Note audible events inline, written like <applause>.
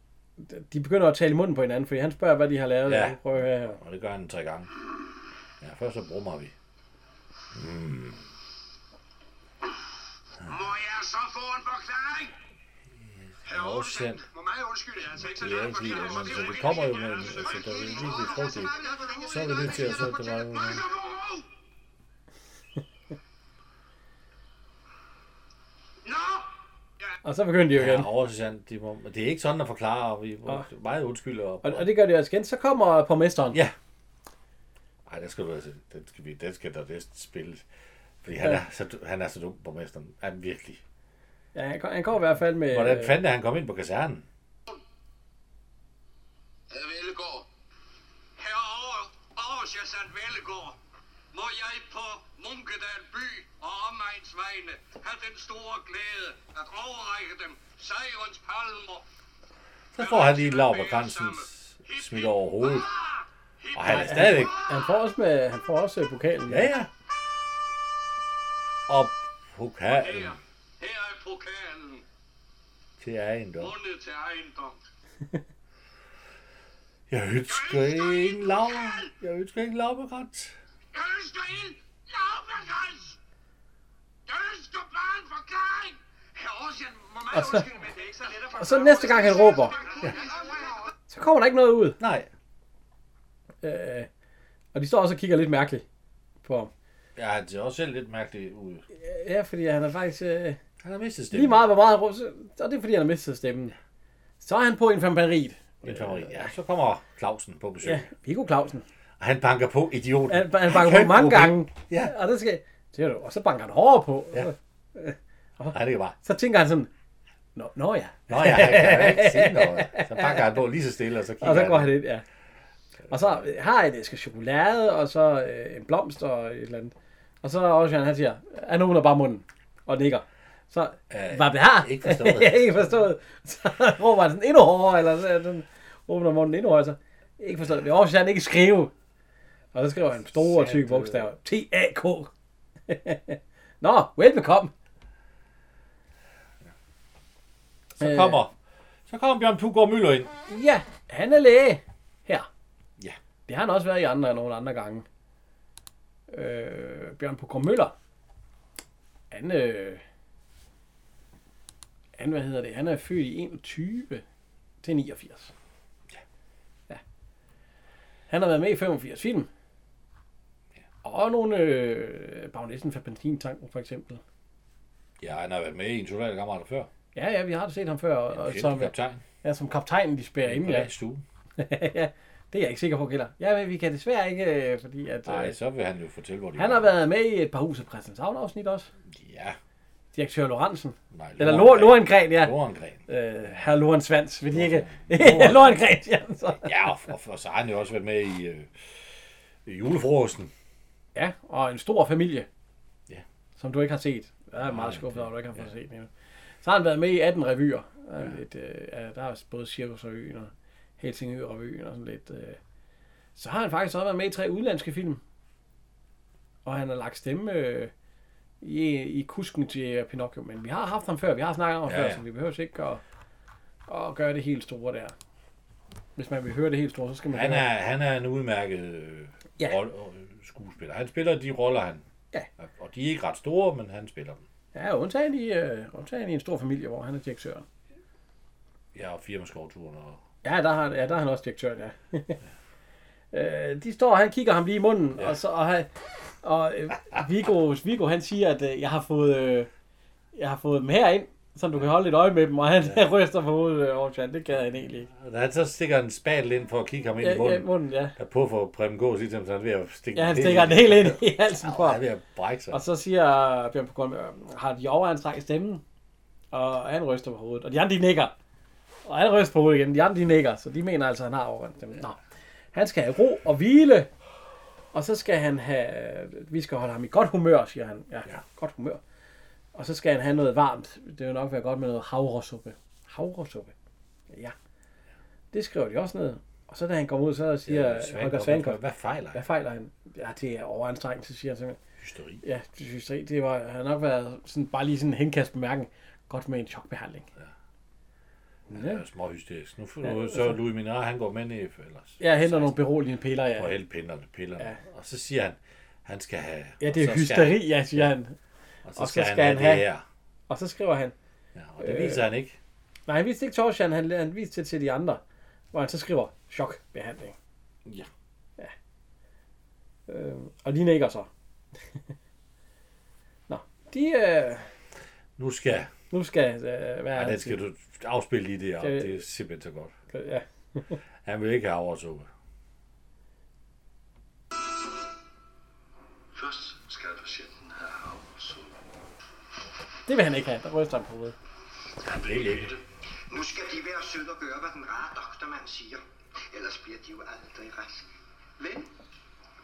De begynder at tale i munden på hinanden, fordi han spørger, hvad de har lavet. Ja. Ja. Prøv at høre her. Og det gør han tre gange. Ja, først så brummer vi. Må jeg så få en forklaring? Herre Olsen, må mig undskylde, jeg altså ikke så Det er lang ikke fordi, at man, så det forklaring. kommer jo, men altså, der er jo lige det frygteligt. Så er vi nødt til at sætte det meget ud. Må jeg så få ro? Nå! Ja, Og så begynder de jo igen. Ja, oversendt, de må, men det er ikke sådan at forklare, og vi må meget undskylde. Og, Og, og det gør de også igen. Så kommer borgmesteren. Ja. Ej, den skal du altså, den skal, vi, den skal der næsten spilles. Fordi han, Ja. er så, han er så dum, borgmesteren. Ja, virkelig. ja han, kom, han kommer i hvert fald med... Hvordan fanden er han kommet ind på kasernen? Herre Vellegård. Herre over, oversjæsand Vellegård. Må jeg på Munkedal by og omegnsvejene have den store glæde at overrække dem sejrens palmer. Så får han lige lav på grænsen, smidt over hovedet. Og han er stadigvæk... Han får også, med, han får også øh, pokalen. Ja, ja. Og pokalen Her, her er pokalen, til egen dom. bundet til ejendom. Jeg ønsker en lav... Jeg ønsker en lav på grænsen. Jeg ønsker en lavbegræns. Jeg ønsker bare en forklaring. Herre Aarhusian, må man Og så- undskylde, men det er ikke så let at Og så næste gang han råber, Ja. så kommer der ikke noget ud. Nej. Øh, og de står også og kigger lidt mærkeligt på ham. Ja, han ser også selv lidt mærkeligt ud. Ja, fordi han er faktisk... Øh, Han har mistet stemmen. lige meget, hvor meget han råber, så, og det er fordi, han har mistet stemmen. Så er han på infanteriet. Min favorit. Ja, så kommer Clausen på besøg. Ja, Viggo Clausen. Og han banker på idioten. Han, han banker kan på mange ikke råbe. gange. Ja. Og, det skal, det er jo, og så banker han hårdere på. Ja. Og så, Nej, det er bare. så tænker han sådan, Nå, nå ja. Nå ja, han kan ikke sige noget. Så banker han på lige så stille, og så kigger Og så går han ind, ja. Og så øh, har jeg en æske chokolade, og så øh, en blomst og et eller andet. Og så også han siger, han åbner bare munden og nikker. Så, Øh, øh, var det her? ikke forstået. <laughs> ja, ikke forstået. Så <laughs> råber han sådan endnu hårdere, eller sådan, sådan åbner munden endnu højere. Så, ikke forstået. Det er også, han ikke skrive. Og så skriver han store, tykke Satan. bogstaver. T-A-K. <laughs> Nå, velbekomme. Så kommer, så kommer Bjørn Pugård Møller ind. Ja, han er læge. Her. Ja. Det har han også været i andre nogle andre gange. Øh, Bjørn Pugård Møller. Han, øh, han, hvad hedder det? Han er født i 21 til 89. Ja. ja. Han har været med i 85 film. Og nogle øh, Bagnessen fra Benzintanken, for eksempel. Ja, han har været med i en soldaterkammerat før. Ja, ja, vi har da set ham før. Og, og Som som, kaptajn. ja, som kaptajnen, de spærer ind, ja. Ja. Stue. <laughs> ja, det er jeg ikke sikker på gælder. Ja, men vi kan desværre ikke, øh, fordi at, Nej, øh, så vil han jo fortælle, hvor de han var. har været med i et par hus af Christianshavn afsnit også. Ja. Direktør Lorentzen. Nej, Eller Lor- Lorengren, ja. Lorengren. Øh, herr Lorentzvans, vil de ikke? <laughs> Lorengren. Lorengren, ja. Så. Ja, og, og, og, så har han jo også været med i, øh, i julefrokosten. Ja, og en stor familie. Ja. Som du ikke har set. Jeg er meget skuffet over, at du ikke har fået set den endnu. Så har han været med i 18 revyer. Der er, lidt, øh, ja, der er både Cirkusrevyen og Helsingør-revyen og sådan lidt. Øh. Så har han faktisk også været med i tre udlandske film. Og han har lagt stemme øh, i, i kusken til Pinocchio. Men vi har haft ham før. Vi har snakket om ham Ja, ja, før, ja. så vi behøver ikke at, at gøre det helt store der. Hvis man vil høre det helt store, så skal man Han høre- er, han er en udmærket øh, Ja. ja. rolle, øh, skuespiller. Han spiller de roller, han... Ja. Og de er ikke ret store, men han spiller dem. Ja, undtagen i, øh, undtagen i en stor familie, hvor han er direktøren. Ja, og firmaskovturen og... Ja, der har, ja, der er han også direktøren, ja. <laughs> øh, de står, og han kigger ham lige i munden, ja. og, så, og, han, og øh, Viggo, Viggo, han siger, at øh, jeg har fået, øh, jeg har fået dem herind, Så du kan holde lidt øje med dem, og han ja. <laughs> ryster på hovedet over Chan. Det gad han egentlig ikke. Da han så stikker en spatel ind for at kigge ham ind Ja, i ja, munden, munden, ja. der puffer Preben Gås lige til ham, så han er ved at stikke Ja, han helt stikker ind den i- helt ind i halsen på Han er ham. ved at brække sig. Og så siger Bjørn på grund, har de overanstrengt stemmen? Og han ryster på hovedet. Og de andre, de nikker. Og han ryster på hovedet igen. De andre, de nikker. Så de mener altså, at han har overanstrengt stemmen. Nå. Han skal have ro og hvile. Og så skal han have... Vi skal holde ham i godt humør, siger han. Ja, ja. godt humør. Og så skal han have noget varmt. Det vil nok være godt med noget havresuppe. Havresuppe? Ja. Det skriver de også ned. Og så da han kommer ud, så siger ja, Holger Svankov, Hvad fejler hvad han? fejler han? Ja, det er overanstrengt, så siger han simpelthen. Hysteri. Ja, det synes jeg, det var, han har nok været sådan, bare lige sådan en henkast bemærken. Godt med en chokbehandling. Ja. Ja. Ja, Det er småhysterisk. Nu ja, så Louis Minard, han går med ned ellers. jeg henter nogle beroligende piller, Og ja. hælder pillerne, pillerne. Ja. Og så siger han, han skal have... Ja, og det så er hysteri, ja, siger han. Skal, og så skal, han, have, det her. Og så skriver han, Ja, og det Øh. viser han ikke. nej, han viste ikke Torsjan, han, han viste det til de andre. Hvor han så skriver, chokbehandling. Ja. Øh, og de nikker så. <laughs> Nå, de, øh, Nu skal... nu skal øh, være... Ja, den skal du afspille lige der. Skal vi- Det er simpelthen så godt. Ja. Han vil ikke have oversuppe. Først skal patienten have havresuppe. Det vil han ikke have, der ryster han på hovedet. <laughs> Han vil Det er ikke lidt. det. Nu skal de være søde og gøre, hvad den rare doktormand siger. Ellers bliver de jo aldrig raske. Vel?